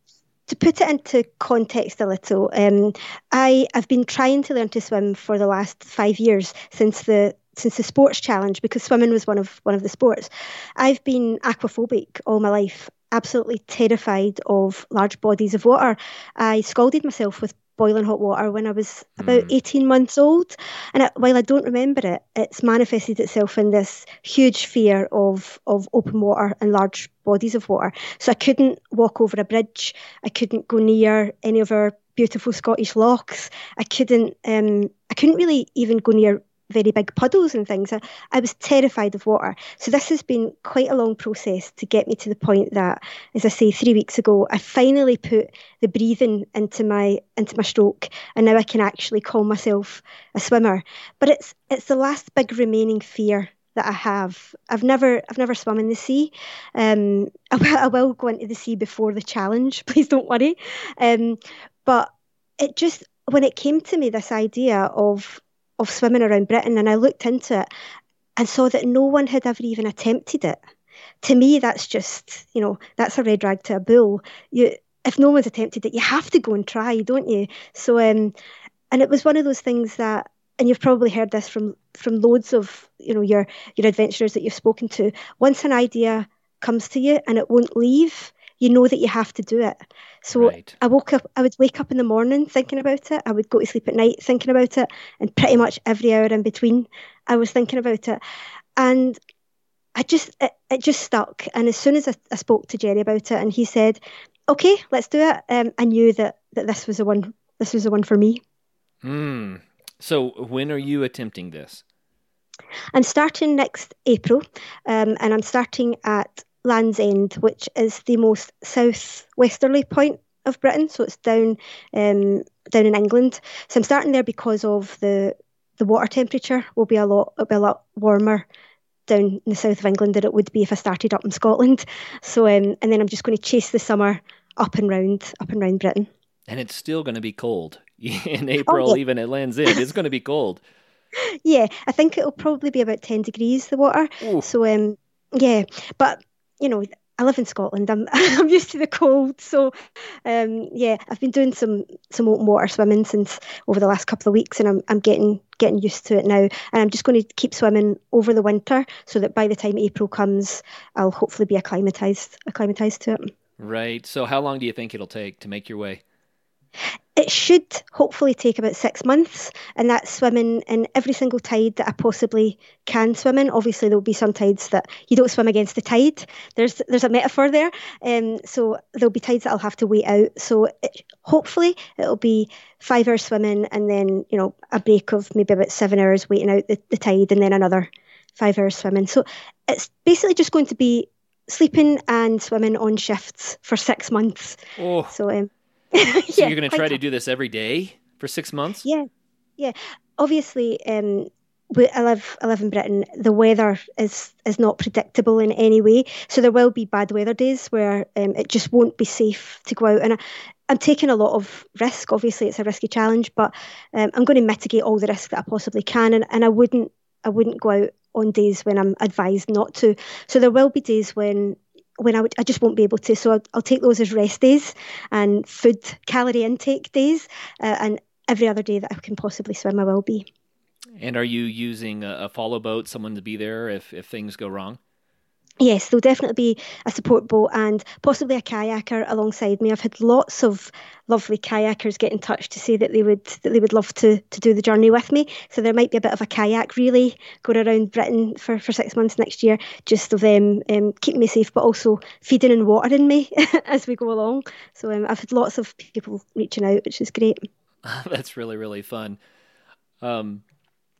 To put it into context a little, um, I have been trying to learn to swim for the last five years since the since the sports challenge because swimming was one of one of the sports. I've been aquaphobic all my life, absolutely terrified of large bodies of water. I scalded myself with boiling hot water when I was about mm. 18 months old. And while I don't remember it, it's manifested itself in this huge fear of, of open water and large bodies of water. So I couldn't walk over a bridge. I couldn't go near any of our beautiful Scottish lochs. I couldn't um, I couldn't really even go near very big puddles and things. I, I was terrified of water. So this has been quite a long process to get me to the point that, as I say, three weeks ago, I finally put the breathing into my into my stroke, and now I can actually call myself a swimmer. But it's it's the last big remaining fear that I have. I've never I've never swum in the sea. Um, I, will, I will go into the sea before the challenge. Please don't worry. Um, but it just when it came to me this idea of of swimming around Britain, and I looked into it and saw that no one had ever even attempted it. To me, that's just you know that's a red rag to a bull. You if no one's attempted it, you have to go and try, don't you? So um, and it was one of those things that and you've probably heard this from from loads of you know your your adventurers that you've spoken to once an idea comes to you and it won't leave you know that you have to do it so right. i woke up i would wake up in the morning thinking about it i would go to sleep at night thinking about it and pretty much every hour in between i was thinking about it and i just it, it just stuck and as soon as I, I, spoke to jerry about it and he said okay let's do it um, i knew that that this was the one this was the one for me Hmm. So, when are you attempting this? I'm starting next April, um, and I'm starting at Land's End, which is the most southwesterly point of Britain. So it's down um, down in England. So I'm starting there because of the the water temperature will be a lot will be a lot warmer down in the south of England than it would be if I started up in Scotland. So um, and then I'm just going to chase the summer up and round up and round Britain. And it's still going to be cold. in April, oh, yeah. even at Land's End. It's going to be cold. yeah, I think it'll probably be about 10 degrees, the water. Ooh. So, um, yeah, but, you know, I live in Scotland. I'm I'm used to the cold, so um, yeah, I've been doing some some open water swimming since over the last couple of weeks, and I'm I'm getting getting used to it now. And I'm just going to keep swimming over the winter, so that by the time April comes, I'll hopefully be acclimatized acclimatized to it. Right. So, how long do you think it'll take to make your way? It should hopefully take about six months, and that's swimming in every single tide that I possibly can swim in. Obviously, there'll be some tides that you don't swim against the tide. There's there's a metaphor there, um, so there'll be tides that I'll have to wait out. So it, hopefully, it'll be five hours swimming, and then you know a break of maybe about seven hours waiting out the, the tide, and then another five hours swimming. So it's basically just going to be sleeping and swimming on shifts for six months. Oh. So um, so yeah, you're going to try to do this every day for six months? Yeah, yeah. Obviously, um, we, I live I live in Britain. The weather is is not predictable in any way, so there will be bad weather days where um, it just won't be safe to go out. And I, I'm taking a lot of risk. Obviously, it's a risky challenge, but um, I'm going to mitigate all the risk that I possibly can. And, and I wouldn't I wouldn't go out on days when I'm advised not to. So there will be days when when I, would, I just won't be able to. So I'll, I'll, take those as rest days and food calorie intake days, uh, and every other day that I can possibly swim, I will be. And are you using a, a follow boat, someone to be there if, if things go wrong? Yes, there'll definitely be a support boat and possibly a kayaker alongside me. I've had lots of lovely kayakers get in touch to say that they would that they would love to to do the journey with me. So there might be a bit of a kayak relay going around Britain for, for six months next year, just of them um, keeping me safe, but also feeding and watering me as we go along. So um, I've had lots of people reaching out, which is great. That's really really fun. Um,